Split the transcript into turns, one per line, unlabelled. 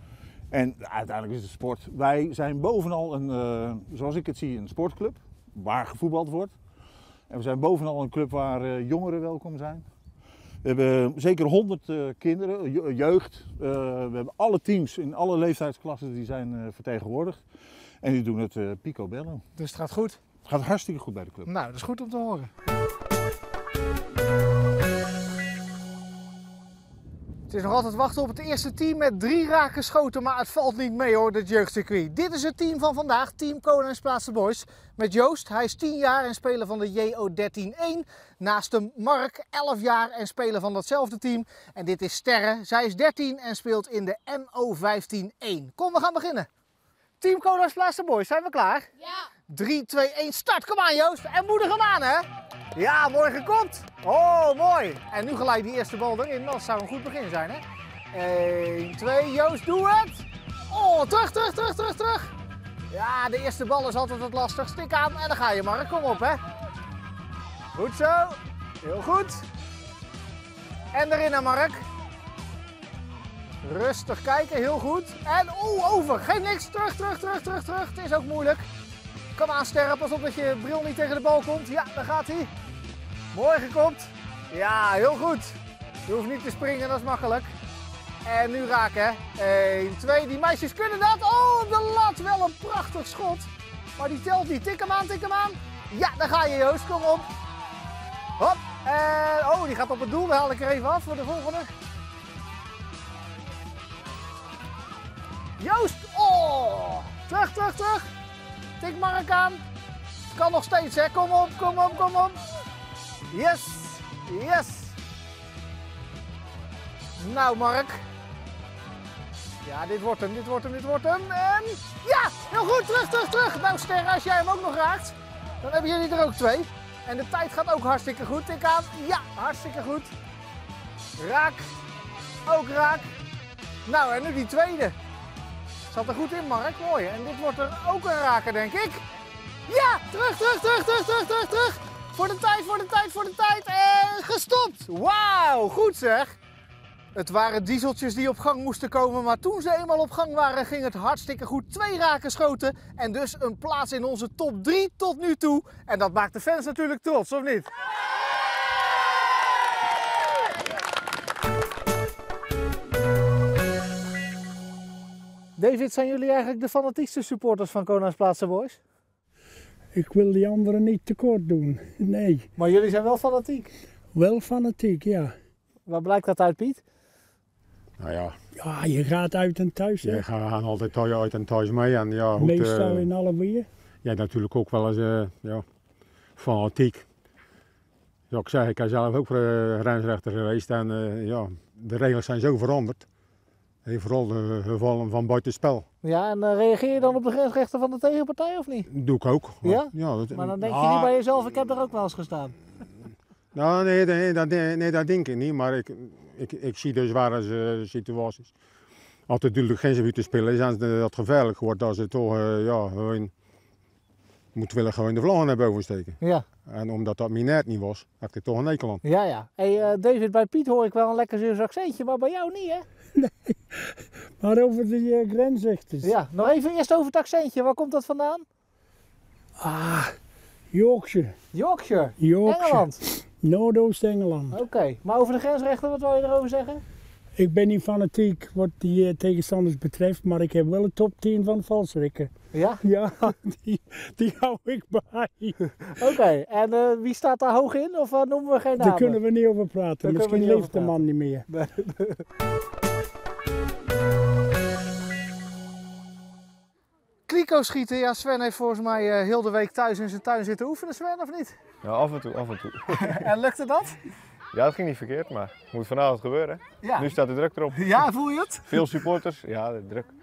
en uiteindelijk is het sport. Wij zijn bovenal een, eh, zoals ik het zie, een sportclub waar gevoetbald wordt. En we zijn bovenal een club waar jongeren welkom zijn. We hebben zeker 100 eh, kinderen, je- jeugd. We hebben alle teams in alle leeftijdsklassen die zijn vertegenwoordigd. En die doen het eh picobello.
Dus het gaat goed.
Het gaat hartstikke goed bij de club.
Nou, dat is goed om te horen. Het is nog altijd wachten op het eerste team met drie raken schoten, maar het valt niet mee hoor, dit jeugdcircuit. Dit is het team van vandaag, Team Koningsplaatsen Boys. Met Joost, hij is 10 jaar en speler van de JO13-1. Naast hem Mark, 11 jaar en speler van datzelfde team. En dit is Sterre, zij is 13 en speelt in de MO15-1. Kom, we gaan beginnen. Team Koningsplaatsen Boys, zijn we klaar?
Ja.
3, 2, 1, start. Kom aan Joost. En moedig hem aan hè. Ja, mooi gekopt. Oh, mooi. En nu gelijk die eerste bal erin. Dat zou een goed begin zijn hè. 1, 2, Joost, doe het. Oh, terug, terug, terug, terug, terug. Ja, de eerste bal is altijd het lastig. Stik aan en dan ga je Mark. Kom op hè. Goed zo. Heel goed. En erin hè Mark. Rustig kijken, heel goed. En oeh, over. Geen niks. Terug, terug, terug, terug, terug. Het is ook moeilijk. Kom aan, Sterren. Pas op dat je bril niet tegen de bal komt. Ja, daar gaat hij. Mooi gekopt. Ja, heel goed. Je hoeft niet te springen, dat is makkelijk. En nu raken, hè. 1, 2. Die meisjes kunnen dat. Oh, de lat. Wel een prachtig schot. Maar die telt niet. Tik hem aan, tik hem aan. Ja, daar ga je, Joost. Kom op. Hop. En, oh, die gaat op het doel. Die haal ik er even af voor de volgende. Joost! Oh! Terug, terug, terug! Tik Mark aan. Kan nog steeds, hè? Kom op, kom op, kom op. Yes! Yes! Nou, Mark. Ja, dit wordt hem, dit wordt hem, dit wordt hem. En ja! Heel goed, terug, terug, terug. Nou, Sterren, als jij hem ook nog raakt, dan hebben jullie er ook twee. En de tijd gaat ook hartstikke goed. Tik aan. Ja, hartstikke goed. Raak. Ook raak. Nou, en nu die tweede. Zat er goed in, Mark. Mooi. En dit wordt er ook een raker, denk ik. Ja! Terug, terug, terug, terug, terug, terug, terug. Voor de tijd, voor de tijd, voor de tijd. En gestopt. Wauw, goed zeg. Het waren dieseltjes die op gang moesten komen, maar toen ze eenmaal op gang waren, ging het hartstikke goed. Twee raken schoten en dus een plaats in onze top 3 tot nu toe. En dat maakt de fans natuurlijk trots, of niet? David, zijn jullie eigenlijk de fanatiekste supporters van Kona's Plaatsen Boys?
Ik wil die anderen niet tekort doen. Nee,
Maar jullie zijn wel fanatiek.
wel fanatiek, ja.
Waar blijkt dat uit, Piet?
Nou ja,
Ja, je gaat uit en thuis. hè.
je gaat altijd uit en thuis mee. En ja, goed,
Meestal
eh,
in alle weer.
jij natuurlijk ook wel eens eh, ja, fanatiek. Zoals ik zeg, ik ben zelf ook uh, grensrechter geweest en eh, ja, de regels zijn zo veranderd. En vooral de gevallen van buitenspel.
Ja, en eh, reageer je dan op de grensrechten van de tegenpartij of niet?
Dat doe ik ook.
Ja?
ja dat,
Maar dan denk je
Ah,
niet bij jezelf, ik heb daar ook wel eens gestaan.
Nou, nee, nee, dat, nee, nee, dat denk ik niet. Maar ik, ik, ik zie de zware eh, situaties. Als het natuurlijk geen gebied te spelen is, en dat gevaarlijk wordt, dat ze toch eh, ja, gewoon, moeten willen gewoon de vlag naar boven steken.
Ja,
En omdat dat minert niet was, had ik toch een aan.
ja, ja. Hey, David, bij Piet hoor ik wel een lekker Zeeuws accentje, maar bij jou niet, hè?
Maar over de eh, grensrechters.
Ja, nog even eerst over het accentje. Waar komt dat vandaan?
Ah, Yorkshire.
Yorkshire.
Yorkshire.
Engeland.
Noordoost-Engeland.
Oké, maar over de grensrechten, wat wil je erover zeggen?
Ik ben niet fanatiek wat die eh, tegenstanders betreft, maar ik heb wel een top 10 van valsrikken.
Ja,
Ja, die, die hou ik bij.
oké. En eh, wie staat daar hoog in? Of eh, noemen we geen namen?
Daar kunnen we niet over praten. Misschien leeft de man niet meer.
Kliko schieten, ja Sven heeft volgens mij eh, heel de week thuis in zijn tuin zitten oefenen, Sven, of niet?
Ja, af en toe, af en toe.
en lukte dat?
Ja, het ging niet verkeerd, maar het moet vanavond gebeuren.
Ja.
Nu staat de druk erop.
Ja, voel je het?
Veel supporters, ja, de druk.